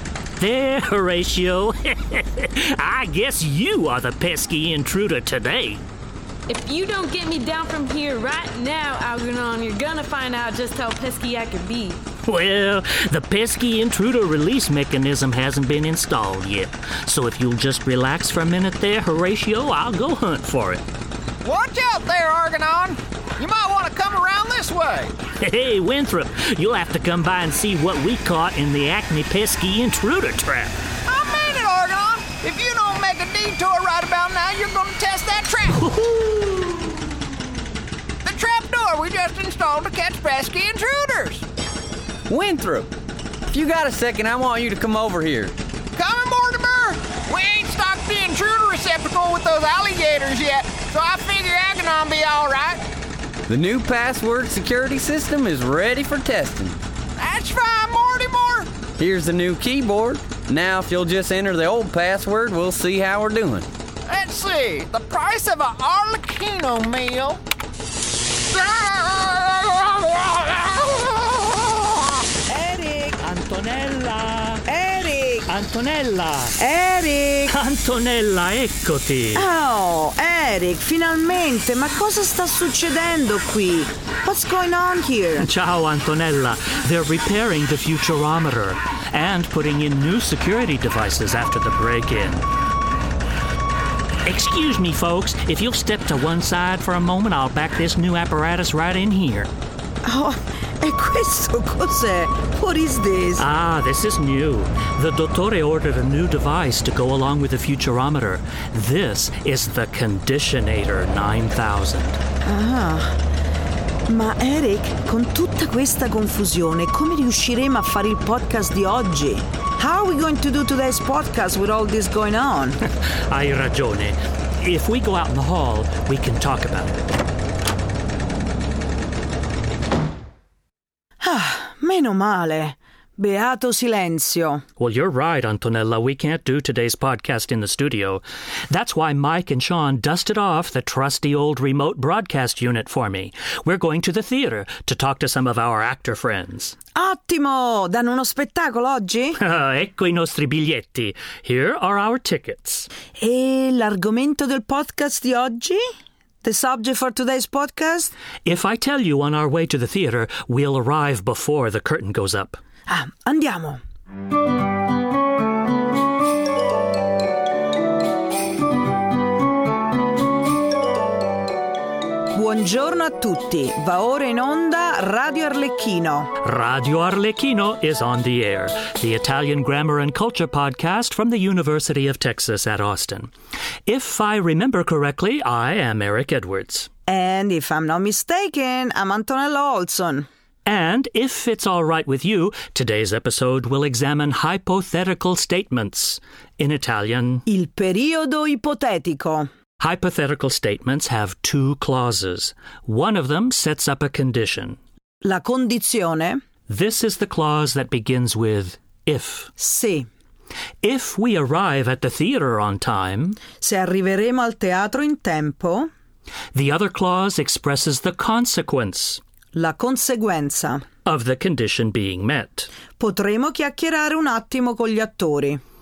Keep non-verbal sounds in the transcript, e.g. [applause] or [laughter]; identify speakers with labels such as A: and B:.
A: There, Horatio. [laughs] I guess you are the pesky intruder today.
B: If you don't get me down from here right now, Algernon, you're gonna find out just how pesky I can be.
A: Well, the pesky intruder release mechanism hasn't been installed yet. So if you'll just relax for a minute there, Horatio, I'll go hunt for it. [laughs]
C: Watch out there, Argonon! You might want to come around this way.
A: Hey, Winthrop, you'll have to come by and see what we caught in the Acme Pesky Intruder Trap.
C: I mean it, Argonon! If you don't make a detour right about now, you're going to test that trap. the trap door we just installed to catch pesky intruders.
D: Winthrop, if you got a second, I want you to come over here.
C: Coming, Mortimer! We ain't stocked the intruder receptacle with those alligators yet, so I figure Argonon be all right.
D: The new password security system is ready for testing.
C: That's fine, Mortimer.
D: Here's the new keyboard. Now, if you'll just enter the old password, we'll see how we're doing.
C: Let's see. The price of an Arlecchino meal. [laughs]
E: Eric,
A: Antonella!
E: Eric,
A: Antonella!
E: Eric.
A: Antonella, eccoti!
E: Oh, Eric, finalmente, ma cosa sta succedendo qui? What's going on here?
A: Ciao, Antonella. They're repairing the Futurometer and putting in new security devices after the break in. Excuse me, folks. If you'll step to one side for a moment, I'll back this new apparatus right in here.
E: Oh, e questo cos'è? What is this?
A: Ah, this is new. The Dottore ordered a new device to go along with the Futurometer. This is the Conditionator 9000.
E: Ma Eric, con tutta questa confusione, come riusciremo a fare il podcast di oggi? How are we going to do today's podcast with all this going on?
A: Hai ragione. If we go out in the hall, we can talk about it.
E: Meno male. Beato silenzio.
A: Well, you're right, Antonella. We can't do today's podcast in the studio. That's why Mike and Sean dusted off the trusty old remote broadcast unit for me. We're going to the theater to talk to some of our actor friends. [laughs]
E: Ottimo! Danno uno spettacolo oggi?
A: Ah, ecco i nostri biglietti. Here are our tickets.
E: E l'argomento del podcast di oggi? The subject for today's podcast?
A: If I tell you on our way to the theater, we'll arrive before the curtain goes up.
E: Ah, andiamo! Buongiorno a tutti, va ora in onda Radio Arlecchino.
A: Radio Arlecchino is on the air, the Italian grammar and culture podcast from the University of Texas at Austin. If I remember correctly, I am Eric Edwards.
E: And if I'm not mistaken, I'm Antonella Olson.
A: And if it's all right with you, today's episode will examine hypothetical statements. In Italian,
E: Il periodo ipotetico.
A: hypothetical statements have two clauses. One of them sets up a condition.
E: La condizione?
A: This is the clause that begins with if.
E: Sì.
A: If we arrive at the theater on time,
E: Se arriveremo al teatro in tempo,
A: The other clause expresses the consequence
E: la conseguenza.
A: of the condition being met.
E: Potremo chiacchierare un attimo con gli attori.